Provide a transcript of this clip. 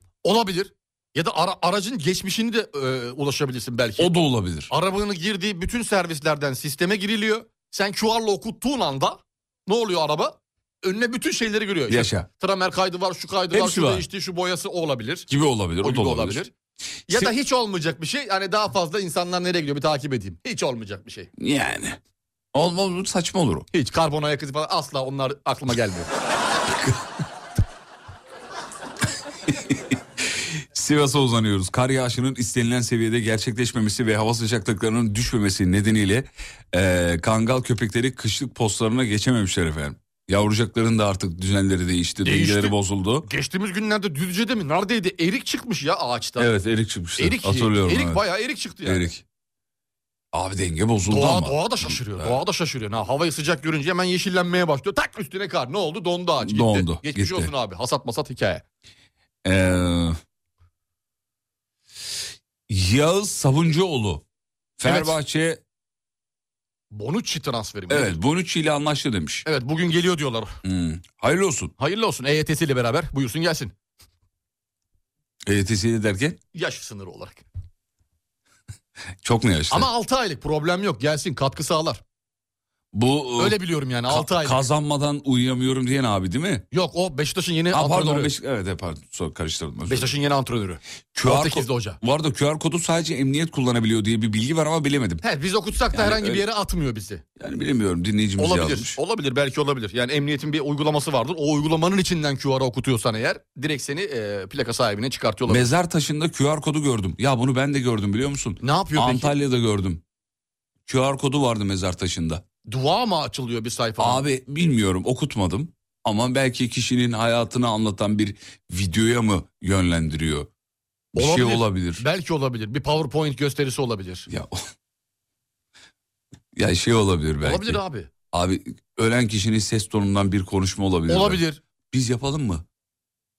Olabilir. Ya da ara- aracın geçmişini de e, ulaşabilirsin belki. o da olabilir Arabanın girdiği bütün servislerden sisteme giriliyor. Sen QR'la okuttuğun anda ne oluyor araba? Önüne bütün şeyleri görüyor. İşte Yaşa. Tramer kaydı var, şu kaydı var, Hepsi şu var. değişti, şu boyası o olabilir. gibi olabilir o, O da gibi olabilir. olabilir. Ya da hiç olmayacak bir şey. Hani daha fazla insanlar nereye gidiyor bir takip edeyim. Hiç olmayacak bir şey. yani olmaz bu saçma olur o. Hiç karbon ayak izi falan asla onlar aklıma gelmiyor. Sivas'a uzanıyoruz. Kar yağışının istenilen seviyede gerçekleşmemesi ve hava sıcaklıklarının düşmemesi nedeniyle eee, kangal köpekleri kışlık postlarına geçememişler efendim. Yavrucakların da artık düzenleri değişti, Değişti. dengeleri bozuldu. Geçtiğimiz günlerde Düzce'de mi? Neredeydi? Erik çıkmış ya ağaçta. Evet erik çıkmıştı. Erik, Hatırlıyorum. erik evet. bayağı erik çıktı yani. Erik. Abi denge bozuldu Doğa, ama. doğa da şaşırıyor. Doğa da şaşırıyor. Ha, havayı sıcak görünce hemen yeşillenmeye başlıyor. Tak üstüne kar. Ne oldu? Dondu ağaç. Gitti. Dondu, Geçmiş gitti. olsun abi. Hasat masat hikaye. Ee, Yağız Savuncuoğlu. Fenerbahçe... Bonucci transferi mi? Evet Bonucci ile anlaştı Hmm. demiş. Evet bugün geliyor diyorlar. Hayırlı olsun. Hayırlı olsun E EYT'siyle beraber. Buyursun gelsin. EYT'si E derken Yaş sınırı olarak. çok mu yaşlı? Ama 6 aylık problem yok. Gelsin katkı sağlar. Bu e, Öyle biliyorum yani ka- 6 aylık. Kazanmadan uyuyamıyorum diyen abi değil mi? Yok o Beşiktaş'ın yeni Ha, pardon antrenörü. Beşik- evet evet, pardon Sonra karıştırdım. özür dilerim. Beşiktaş'ın yeni antrenörü. QR Portekizli ko- hoca. Bu arada QR kodu sadece emniyet kullanabiliyor diye bir bilgi var ama bilemedim. He, biz okutsak da Yani herhangi bir öyle- yere atmıyor bizi. Yani bilemiyorum dinleyicimiz Olabilir. yazmış. Olabilir belki olabilir. Yani emniyetin bir uygulaması vardır. O uygulamanın içinden QR'ı okutuyorsan eğer direkt seni e, plaka sahibine çıkartıyorlar. Mezar taşında QR kodu gördüm. Ya bunu ben de gördüm biliyor musun? Ne yapıyor peki? Antalya'da gördüm. QR kodu vardı mezar taşında. Dua mı açılıyor bir sayfa? Abi bilmiyorum okutmadım ama belki kişinin hayatını anlatan bir videoya mı yönlendiriyor? Bir şey olabilir. Belki olabilir. Bir PowerPoint gösterisi olabilir. Ya Ya şey olabilir belki. Olabilir abi. Abi ölen kişinin ses tonundan bir konuşma olabilir. Olabilir. Biz yapalım mı?